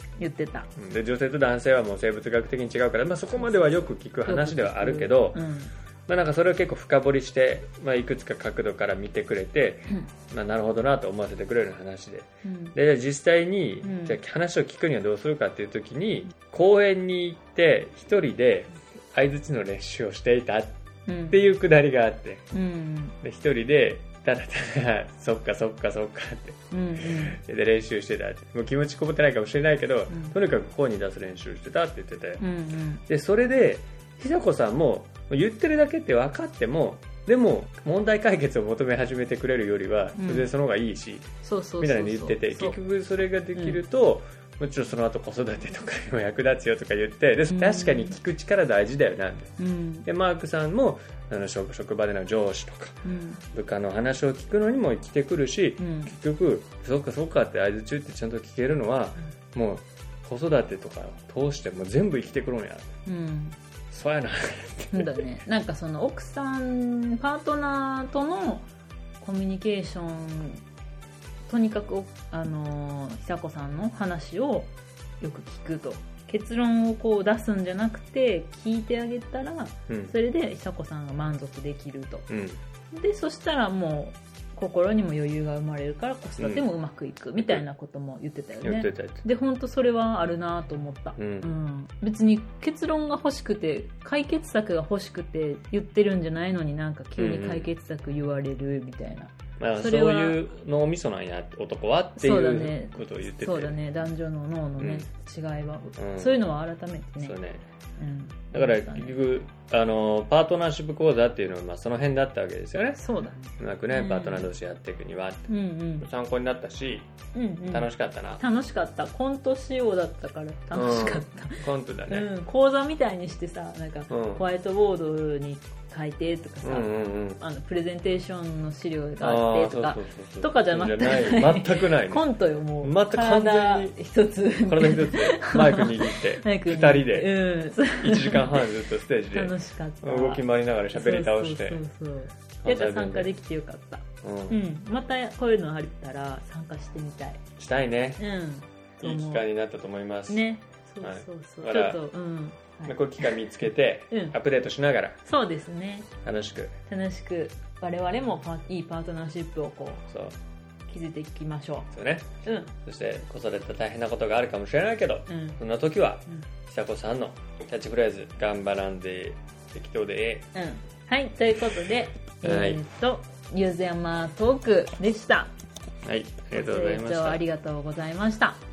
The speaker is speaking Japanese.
言ってたうんで女性と男性はもう生物学的に違うから、まあ、そこまではよく聞く話ではあるけど、うんまあ、なんかそれを結構深掘りして、まあ、いくつか角度から見てくれて、まあ、なるほどなと思わせてくれる話でうんで実際に、うんじゃあ話を聞くにはどうするかっていう時に公園に行って一人で相づちの練習をしていたっうんていうくだりがあってうんで一人でただただ「そっかそっかそっか」っうんうんてで練習してたってもう気持ちこもってないかもしれないけど、んとにかく声に出す練習してたって言ってて、うんうんでそれで久子さんも言ってるだけって分かってもでも問題解決を求め始めてくれるよりはうん全然その方がいいし、そうそうそうそうみたいに言っててそう結局それができると、もちろんその後子育てとかにも役立つよとか言ってでうん確かに聞く力大事だよなみたいなうんでマークさんもあの職職場での上司とかうん部下の話を聞くのにも生きてくるし、うん結局そうかそうかって合図中ってちゃんと聞けるのは、もう子育てとかを通してもう全部生きてくるんやうんそうやなそうだ ねなんかその奥さんパートナーとのコミュニケーションとにかくあのー久子さんの話をよく聞くと結論をこう出すんじゃなくて聞いてあげたらうんそれで久子さんが満足できるとうんでそしたらもう心にも余裕が生まれるから子育てもうまくいくみたいなことも言ってたよね、言ってたやつで本当それはあるなと思った、うん別に結論が欲しくて解決策が欲しくて言ってるんじゃないのになんか急に解決策言われるみたいな、まあ、そそうれはいう脳みそなんや男はってそうだいねうことを言っててそうだね男女の脳のね、違いは、うんそういうのは改めてねそうねうんだからそうだ結ね局あのパートナーシップ講座っていうのは、まあ、その辺だったわけですよねそうだねうまくねうんパートナー同士やっていくには、うんうん参考になったしうんうん楽しかったな、楽しかったコント仕様だったから楽しかった、コントだうね、ん講座みたいにしてさなんかうんホワイトボードに書いてとかうさ、ん、うんうんあのプレゼンテーションの資料がああーってとかそうそうそうそうとかじゃ全くじないゃ全くないねコントよもう、また完全に体一つ体一つマイク握 ってマイク二に人でうんそう1時間半ずっとステージで楽しかった動き回りながら喋り倒してそうそうそうそうやっぱ参加できてよかったううんんまたこういうのあったら参加してみたいしたいねうんといい思う機会になったと思います、ねそうそうそう、はいちょっだとうん、はいこういう機会見つけて、うんアップデートしながらそうですね楽しく楽しく我々もパいいパートナーシップをこそうう築いていきましょそうねううんそして子育て大変なことがあるかもしれないけどうんそんな時はうん久子さんのキャッチフレーズ「頑張らんで適当でええうんはいということで、はいえーっとゆずやまトークでした」はいありがとうございまご清聴あしりがとうございましたた